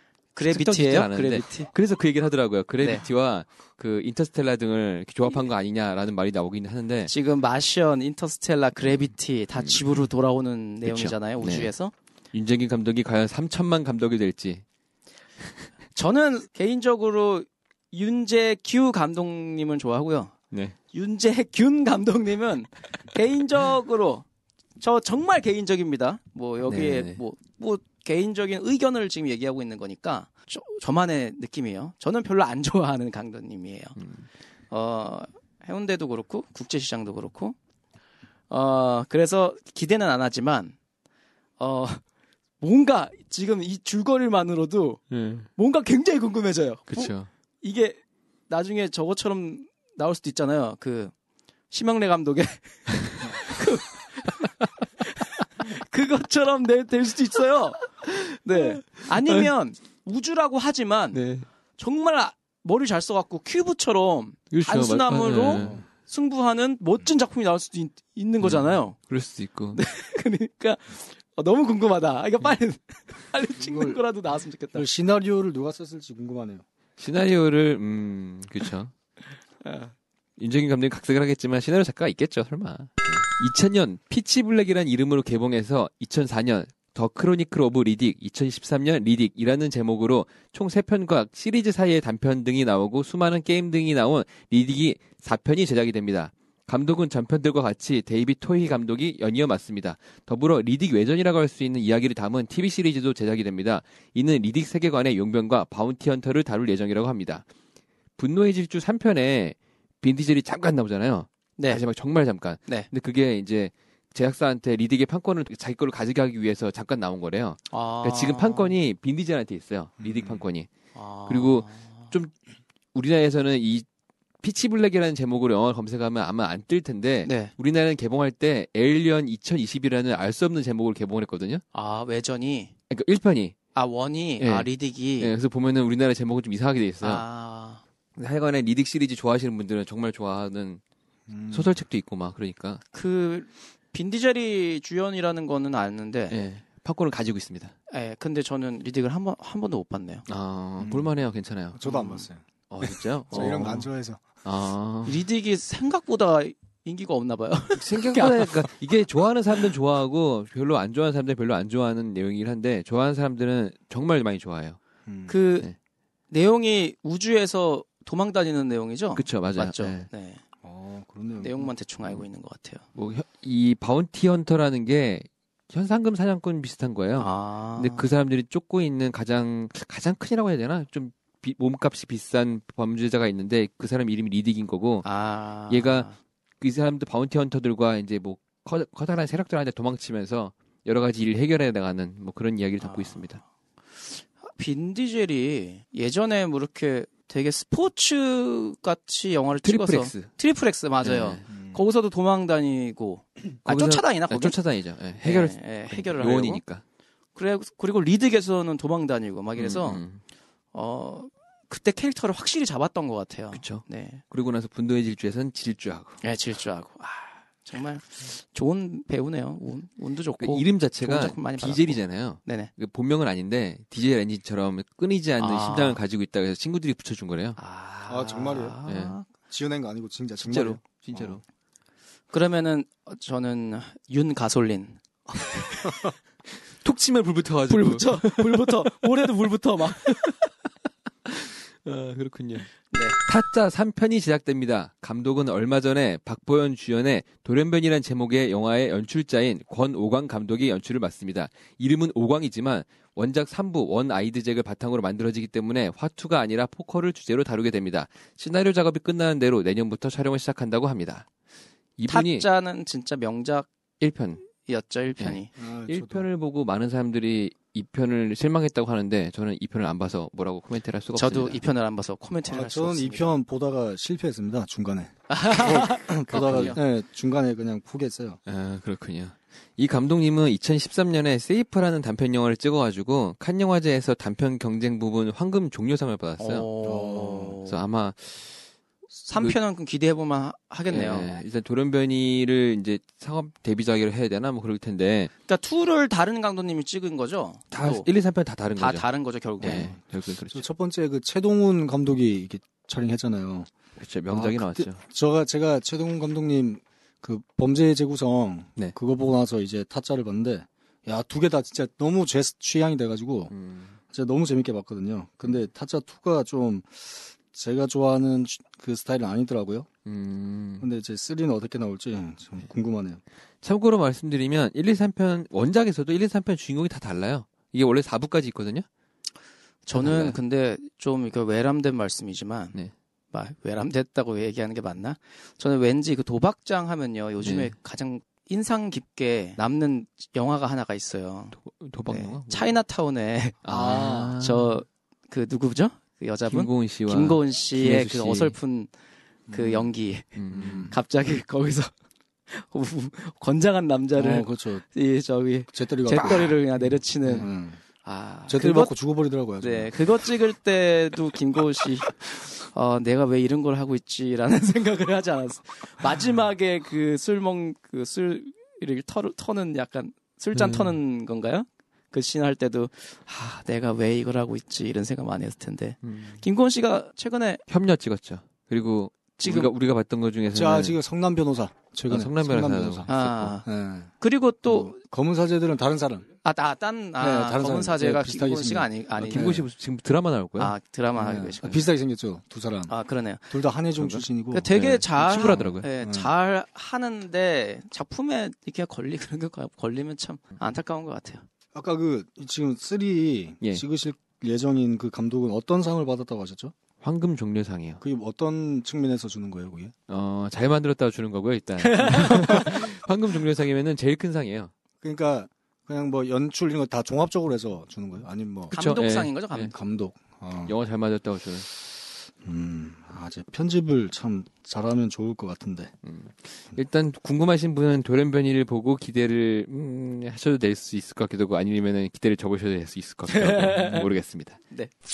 그래비티예요. 않은데. 네. 그래비티. 그래서 그 얘기를 하더라고요. 그래비티와 네. 그 인터스텔라 등을 이렇게 조합한 거 아니냐라는 말이 나오긴 하는데 지금 마션, 인터스텔라, 그래비티 다 집으로 돌아오는 내용이잖아요 음. 네. 우주에서. 윤재균 감독이 과연 3천만 감독이 될지 저는 개인적으로 윤재규 감독님은 좋아하고요. 네. 윤재균 감독님은 개인적으로 저 정말 개인적입니다. 뭐 여기에 네. 뭐, 뭐 개인적인 의견을 지금 얘기하고 있는 거니까 저, 저만의 느낌이에요. 저는 별로 안 좋아하는 감독님이에요. 음. 어, 해운대도 그렇고 국제시장도 그렇고 어, 그래서 기대는 안 하지만 어, 뭔가 지금 이 줄거리만으로도 뭔가 굉장히 궁금해져요. 뭐, 그렇죠. 이게 나중에 저것처럼 나올 수도 있잖아요. 그 심영래 감독의 그, 그것처럼 내- 될 수도 있어요. 네. 아니면 우주라고 하지만 네. 정말 아- 머리 잘 써갖고 큐브처럼 그렇죠. 단수나무로? 네, 네. 승부하는 멋진 작품이 나올 수도 있, 는 거잖아요. 그럴 수도 있고. 그러니까 어, 너무 궁금하다. 이거 빨리 빨리 찍는 이걸- 거라도 나왔으면 좋겠다. 그 시나리오를 누가 썼을지 궁금하네요. 시나리오를 음 그렇죠. 윤정인 감독이 각색을 하겠지만 시나리오 작가가 있겠죠 설마. 2000년 피치 블랙이란 이름으로 개봉해서 2004년 더 크로니클 오브 리딕, 2013년 리딕이라는 제목으로 총 3편과 시리즈 사이의 단편 등이 나오고 수많은 게임 등이 나온 리딕이 4편이 제작이 됩니다. 감독은 전편들과 같이 데이비 토이 감독이 연이어 맡습니다. 더불어 리딕 외전이라고 할 수 있는 이야기를 담은 TV 시리즈도 제작이 됩니다. 이는 리딕 세계관의 용병과 바운티 헌터를 다룰 예정이라고 합니다. 분노의 질주 3편에 빈디젤이 잠깐 나오잖아요. 네. 마지막 정말 잠깐. 네. 근데 그게 이제 제작사한테 리딕의 판권을 자기 걸로 가지게 하기 위해서 잠깐 나온 거래요. 아. 그러니까 지금 판권이 빈디젤한테 있어요. 리딕 음. 판권이. 아. 그리고 우리나라에서는 이 피치 블랙이라는 제목으로 영화를 검색하면 아마 안 뜰 텐데 네. 우리나라는 개봉할 때 에일리언 2020이라는 알 수 없는 제목으로 개봉을 했거든요. 아 외전이 그러니까 1편이. 아 원이 예. 아 리딕이 그래서 보면은 우리나라 제목은 좀 이상하게 돼 있어요. 아. 근데 하여간에 리딕 시리즈 좋아하시는 분들은 정말 좋아하는 음. 소설책도 있고 막 그러니까 그 빈디젤이 주연이라는 거는 아는데 예. 예, 팝콘을 가지고 있습니다. 근데 저는 리딕을 한 번 한 번도 못 봤네요. 아 음. 볼만해요, 괜찮아요. 저도 안 음. 봤어요. 어 진짜요? 저 이런 어. 거 안 좋아해서. 아 리딕이 생각보다 인기가 없나 봐요. 생각보다 그러니까 이게 좋아하는 사람들은 좋아하고 별로 안 좋아하는 사람들은 별로 안 좋아하는 내용이긴 한데 좋아하는 사람들은 정말 많이 좋아해요. 음. 그 네. 내용이 우주에서 도망 다니는 내용이죠? 그쵸 맞아요. 맞죠? 예. 네. 어, 그런 내용. 내용만 대충 알고 있는 것 같아요. 뭐, 혀- 이 바운티 헌터라는 게 현상금 사냥꾼 비슷한 거예요. 아. 음. 근데 그 사람들이 쫓고 있는 가장 가장 큰이라고 해야 되나 좀 비- 몸값이 비싼 범죄자가 있는데 그 사람 이름이 리딕인 거고 아. 얘가- 이 사람도 바운티 헌터들과 이제 뭐 커, 다란 세력들한테 도망치면서 여러 가지 일 해결해 나가는 뭐 그런 이야기를 담고 아. 있습니다. 빈 디젤이 예전에 뭐 이렇게 되게 스포츠 같이 영화를 트리플 찍어서 X 트리플렉스 맞아요. 네. 음. 거기서도 도망 다니고 아 거기서- 쫓아다니나 아, 거기 쫓아다니죠. 예, 해결 예, 예, 해결을 하고 요원이니까. 그래 그리고 리드에서는 도망 다니고 막 이래서 음, 음. 어 그때 캐릭터를 확실히 잡았던 것 같아요. 그쵸. 네, 그리고 나서 분노의 질주에선 질주하고 예, 질주하고 아 정말 좋은 배우네요. 운, 운도 그러니까 좋고 이름 좋은 자체가 작품 많이 디젤이잖아요. 네네. 그 본명은 아닌데 디젤 엔진처럼 끊이지 않는 아. 심장을 가지고 있다 그래서 친구들이 붙여준 거래요. 아, 아, 정말이에요? 예. 지어낸 거 아니고 진짜 진짜로 정말로. 어. 진짜로. 그러면은 어, 저는 윤 가솔린 톡 치면 불 붙어가지고. 불부터 올해도 불부터 막 아, 그렇군요. 타짜 3편이 제작됩니다. 감독은 얼마 전에 박보현 주연의 돌연변이란 제목의 영화의 연출자인 권오광 감독이 연출을 맡습니다. 이름은 오광이지만 원작 3부 원 아이드잭을 바탕으로 만들어지기 때문에 화투가 아니라 포커를 주제로 다루게 됩니다. 시나리오 작업이 끝나는 대로 내년부터 촬영을 시작한다고 합니다. 이분이 타짜는 진짜 명작이었죠 1편, 1편이 아, 저도. 1편을 보고 많은 사람들이 2편을 실망했다고 하는데 저는 2편을 안 봐서 뭐라고 코멘트를 할 수가 저도 없습니다. 2편을 안 봐서 코멘트를 아, 할 수 저는 없습니다. 2편 보다가 실패했습니다. 중간에. 그렇군요. 보다가 네, 중간에 그냥 포기했어요. 아, 그렇군요. 이 감독님은 2013년에 세이프라는 단편 영화를 찍어가지고 칸 영화제에서 단편 경쟁 부분 황금 종려상을 받았어요. 오. 그래서 아마 3편은 기대해보면 하겠네요. 그 예, 일단 돌연변이를 이제 상업 데뷔작으로 해야 되나 뭐 그럴 텐데 그러니까 2를 다른 감독님이 찍은 거죠? 다 또. 1, 2, 3편 다 다른 다 네. 거죠. 다른 거죠, 결국에. 예, 결국엔 저 그렇죠. 첫 번째 그 최동훈 감독이 이게 촬영했잖아요. 그렇죠. 명작이 아, 그때- 나왔죠. 제가 제가 최동훈 감독님 그 범죄의 재구성 네. 그거 보고 나서 이제 타짜를 봤는데 야 두 개 다 진짜 너무 제 취향이 돼가지고 음, 진짜 너무 재밌게 봤거든요. 근데 타짜 2가 좀 제가 좋아하는 슈- 그 스타일은 아니더라고요. 음. 근데 이제 3는 어떻게 나올지 좀 궁금하네요. 참고로 말씀드리면 1, 2, 3편 원작에서도 1, 2, 3편 주인공이 다 달라요. 이게 원래 4부까지 있거든요. 저는 달라요. 근데 좀 이거 외람된 말씀이지만 네. 막 외람됐다고 얘기하는 게 맞나? 저는 왠지 그 도박장 하면요. 요즘에 네. 가장 인상 깊게 남는 영화가 하나가 있어요. 도박 네. 영화. 뭐. 차이나타운에 아, 저 그 누구죠? 그 여자분 김고은 씨와 김고은 씨의 김혜수 그 씨. 어설픈 그 음. 연기 음. 갑자기 거기서 권장한 남자를 어, 그렇죠. 이 저기 제떨이가 제거리를 그냥 내려치는 음. 아, 제대로 그것- 받고 죽어버리더라고요. 네, 네. 그거 찍을 때도 김고은 씨, 어, 내가 왜 이런 걸 하고 있지라는 생각을 하지 않았어. 마지막에 그 술 먹, 그 술, 이렇게 터, 터는 약간, 술잔 네. 터는 건가요? 그 씬 할 때도, 아, 내가 왜 이걸 하고 있지, 이런 생각 많이 했을 텐데. 음. 김고은 씨가 최근에 협녀 찍었죠. 그리고 지금, 우리가 우리가 봤던 것 중에서는 자, 지금 성남 변호사. 최근에. 네. 아, 성남 변호사. 아, 네. 그리고 또, 뭐, 검은 사제들은 다른 사람. 아, 나, 딴, 아, 네, 다른 검은 사람, 사제가 네, 비슷하게 김고은 씨가 아니, 아니, 김- 김고 씨 지금 드라마 나올 거예요. 아, 드라마 하고 네. 계시군요. 비슷하게 생겼죠. 두 사람. 아, 그러네요. 둘 다 한혜종 그런가? 출신이고. 그러니까 되게 네. 잘 치졸하더라고요. 예, 음. 잘 하는데 작품에 이렇게 걸리 그런 거 걸리면 참 안타까운 것 같아요. 아까 그 지금 쓰리 예. 찍으실 예정인 그 감독은 어떤 상을 받았다고 하셨죠? 황금 종려상이에요. 그게 뭐 어떤 측면에서 주는 거예요, 그게? 어, 잘 만들었다 주는 거고요, 일단. 황금 종려상이면은 제일 큰 상이에요. 그러니까 그냥 뭐 연출 이런 거 다 종합적으로 해서 주는 거예요? 아니면 뭐 그쵸, 감독상인 예, 거죠, 감독. 예. 감독? 아, 영화 잘 만들었다고 주는. 음, 아, 제 편집을 참 잘하면 좋을 것 같은데. 일단 궁금하신 분은 돌연변이를 보고 기대를 음, 하셔도 될 수 있을 것 같기도 하고 아니면은 기대를 접으셔도 될 수 있을 것 같기도 하고 음, 모르겠습니다. 네.